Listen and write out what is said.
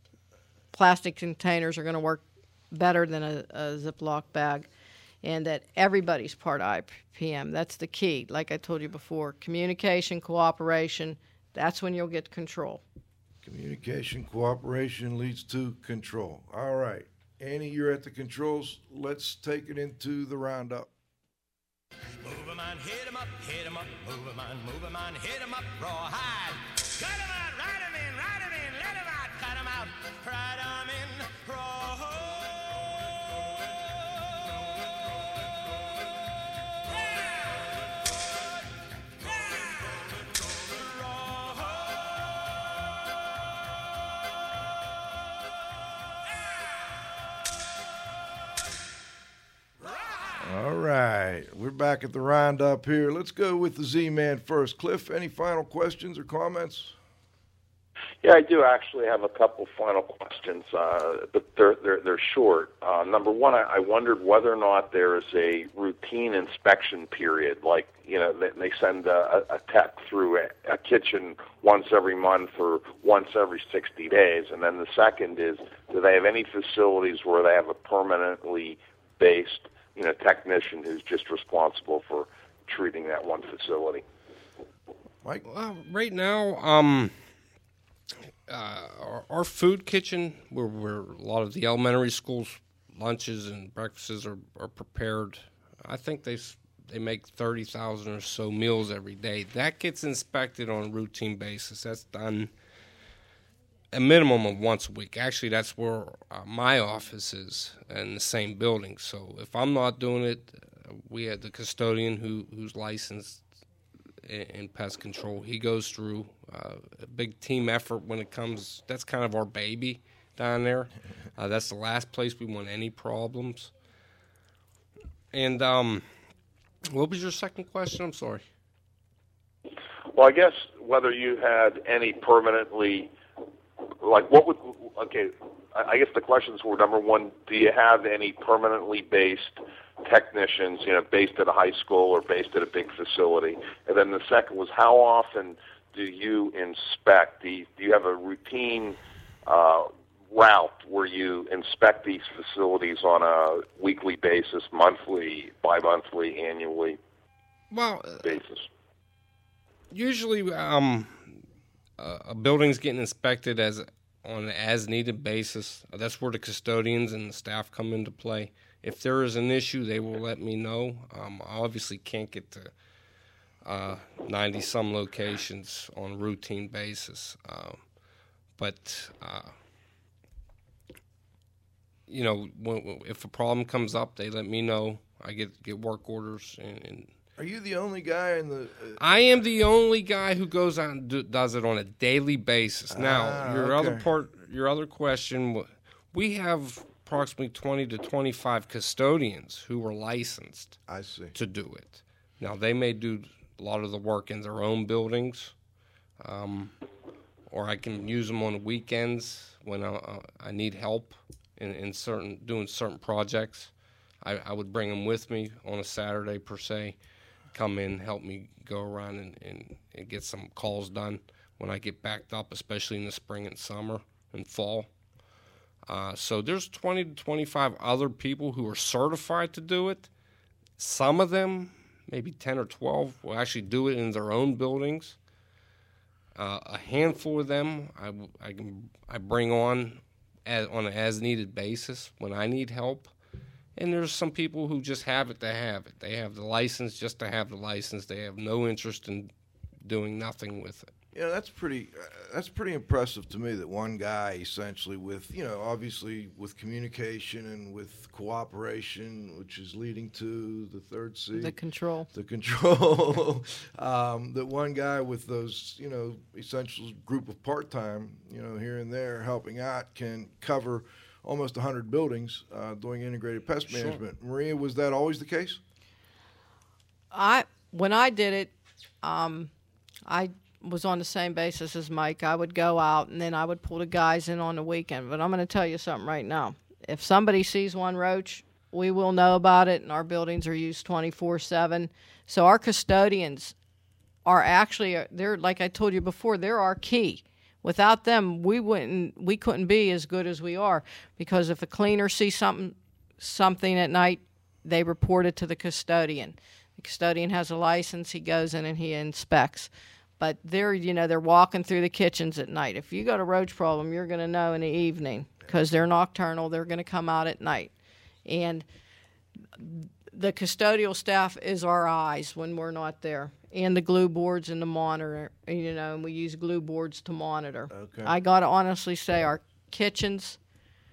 plastic containers are going to work better than a, a Ziploc bag. And that everybody's part of IPM. That's the key. Like I told you before, communication, cooperation. That's when you'll get control. Communication, cooperation leads to control. All right. Annie, you're at the controls. Let's take it into the roundup. Move 'em on, hit 'em up, hit 'em up, move 'em on, move 'em on, hit 'em up, rawhide. Cut 'em out, ride 'em in, ride 'em in, let 'em out, cut 'em out, ride 'em right, we're back at the roundup here. Let's go with the Z-Man first. Cliff, any final questions or comments? Yeah, I do actually have a couple final questions, uh, but they're they're they're short. Uh, number one, I, I wondered whether or not there is a routine inspection period, like you know they, they send a, a tech through a, a kitchen once every month or once every 60 days, and then the second is, do they have any facilities where they have a permanently based you know technician who's just responsible for treating that one facility? Mike, well, right now, um uh, our, our food kitchen, where, where a lot of the elementary schools lunches and breakfasts are, are prepared, I think they they make thirty thousand or so meals every day. That gets inspected on a routine basis. That's done a minimum of once a week. Actually, that's where uh, my office is in the same building. So if I'm not doing it, uh, we had the custodian who who's licensed in, in pest control. He goes through uh, a big team effort when it comes. That's kind of our baby down there. Uh, that's the last place we want any problems. And um, what was your second question? I'm sorry. Well, I guess whether you had any permanently, like what would, okay, I guess the questions were number one, do you have any permanently based technicians, you know, based at a high school or based at a big facility? And then the second was how often do you inspect? Do you, do you have a routine uh, route where you inspect these facilities on a weekly basis, monthly, bi-monthly, annually Well, uh, basis? usually um, a, a building's getting inspected as on an as needed basis. That's where the custodians and the staff come into play. If there is an issue, they will let me know. Um, I obviously can't get to uh, 90 some locations on a routine basis. Um, but, uh, you know, when, if a problem comes up, they let me know. I get, get work orders and, and Are you the only guy in the? Uh, I am the only guy who goes out and do, does it on a daily basis. Now, Ah, your other part, your other question, we have approximately twenty to twenty-five custodians who are licensed. I see. to do it. Now they may do a lot of the work in their own buildings, um, or I can use them on the weekends when I, uh, I need help in, in certain doing certain projects. I, I would bring them with me on a Saturday per se, come in, help me go around and, and, and get some calls done when I get backed up, especially in the spring and summer and fall. Uh, so there's 20 to 25 other people who are certified to do it. Some of them, maybe 10 or 12, will actually do it in their own buildings. Uh, a handful of them I, I can I bring on as, on an as needed basis when I need help. And there's some people who just have it to have it. They have the license just to have the license. They have no interest in doing nothing with it. Yeah, that's pretty. Uh, that's pretty impressive to me. That one guy, essentially, with you know, obviously with communication and with cooperation, which is leading to the third C, The control. the control. um, that one guy with those, you know, essential group of part time, you know, here and there helping out can cover almost 100 buildings uh, doing integrated pest Sure. management. Maria, was that always the case? I when I did it, um, I was on the same basis as Mike. I would go out and then I would pull the guys in on the weekend. But I'm going to tell you something right now. If somebody sees one roach, we will know about it, and our buildings are used 24 seven. So our custodians are actually they're like I told you before, they're our key. Without them, we wouldn't we couldn't be as good as we are because if a cleaner sees something something at night, they report it to the custodian. The custodian has a license, he goes in and he inspects. But they're, you know, they're walking through the kitchens at night. If you got a roach problem, you're going to know in the evening because they're nocturnal. They're going to come out at night. And the custodial staff is our eyes when we're not there, and the glue boards and the monitor. You know, and we use glue boards to monitor. Okay. I got to honestly say, our kitchens